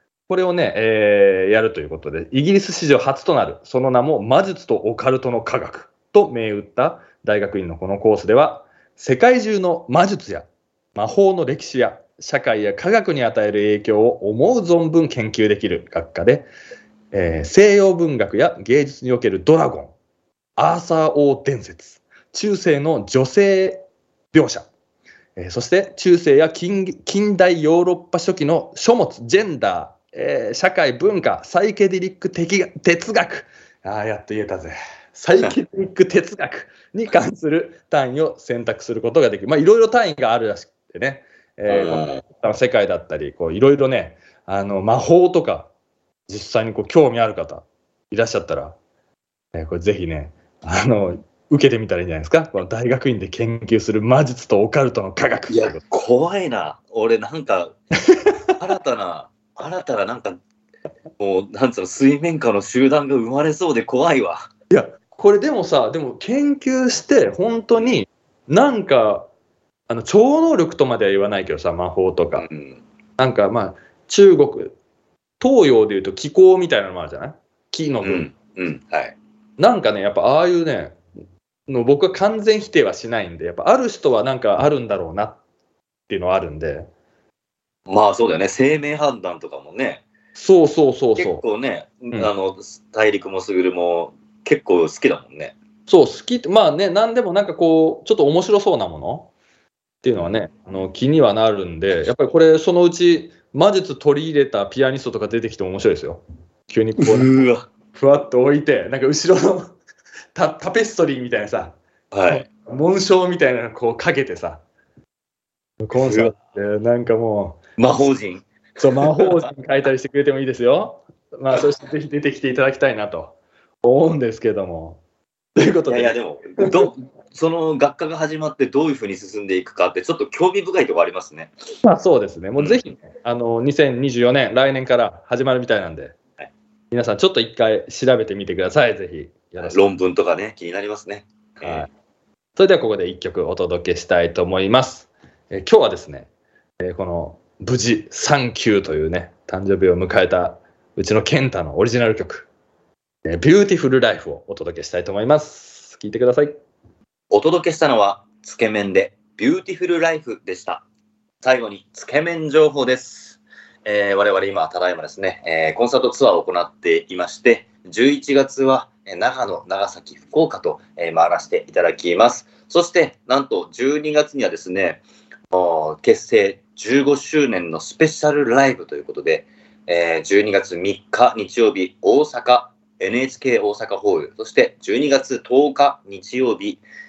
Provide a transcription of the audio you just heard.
これをね、えーやるということで、イギリス史上初となる、その名も魔術とオカルトの科学と銘打った大学院のこのコースでは、世界中の魔術や魔法の歴史や社会や科学に与える影響を思う存分研究できる学科で、えー西洋文学や芸術におけるドラゴン、アーサー王伝説、中世の女性描写、えーそして中世や近近代ヨーロッパ初期の書物、ジェンダー、えー社会、文化、サイケデリック的哲学、ああ、やっと言えたぜ。サイケデリック哲学に関する単位を選択することができる。まあ、いろいろ単位があるらしくてね。えーこのうん世界だったり、こういろいろね、あの魔法とか、実際にこう興味ある方、いらっしゃったら、えーこれぜひね、あの、受けてみたらいいんじゃないですか。この大学院で研究する魔術とオカルトの科学いや、怖いな。俺、なんか、 新たな、新たな、なんか、もう、なんつうの、水面下の集団が生まれそうで怖いわ。これでもさ、でも研究して、本当になんか、あの超能力とまでは言わないけどさ、魔法とか、うん。なんかまあ、中国、東洋でいうと気候みたいなのもあるじゃない木のう文化ん。うん。はい。なんかね、やっぱああいうね、の僕は完全否定はしないんで、やっぱある人はなんかあるんだろうなっていうのはあるんで、まあ、そうだよね。生命判断とかもね、そうそうそう結そう、構ね、んあの、大陸もすぐるも、結構好きだもんね。そう、好きって、まあね、なんでもなんかこう、ちょっと面白そうなものっていうのはね、あの気にはなるんで、やっぱりこれ、そのうち魔術取り入れたピアニストとか出てきても面白いですよ。急にこう、うわ。ふわっと置いて、なんか後ろのタタペストリーみたいなさ、はい。紋章みたいなのこうかけてさ、コンサートでなんかもう、魔法人。そう、魔法陣書いたりしてくれてもいいですよ。まあ、そしてぜひ出てきていただきたいなと思うんですけども。ということいやで、いや、でも、ど、その学科が始まってどういうふうに進んでいくかって、ちょっと興味深いところありますね。まあそうですね。もうぜひ、うんあの、2024年、来年から始まるみたいなんで、はい皆さんちょっと一回調べてみてください。ぜひ、よろしく。論文とかね、気になりますね。はいそれではここで一曲お届けしたいと思います。えー今日はですね、えーこの無事3級というね、誕生日を迎えたうちの健太のオリジナル曲、えー、ビューティフルライフをお届けしたいと思います。聴いてください。お届けしたのは、つけ麺で、ビューティフルライフでした。最後に、つけ麺情報です。えー我々今、ただいまですね、えーコンサートツアーを行っていまして、11月は、えー長野、長崎、福岡と、えー回らせていただきます。そして、なんと12月にはですね、お結成15周年のスペシャルライブということで、えー12月3日日曜日、大阪、NHK 大阪ホール、そして12月10日日曜日、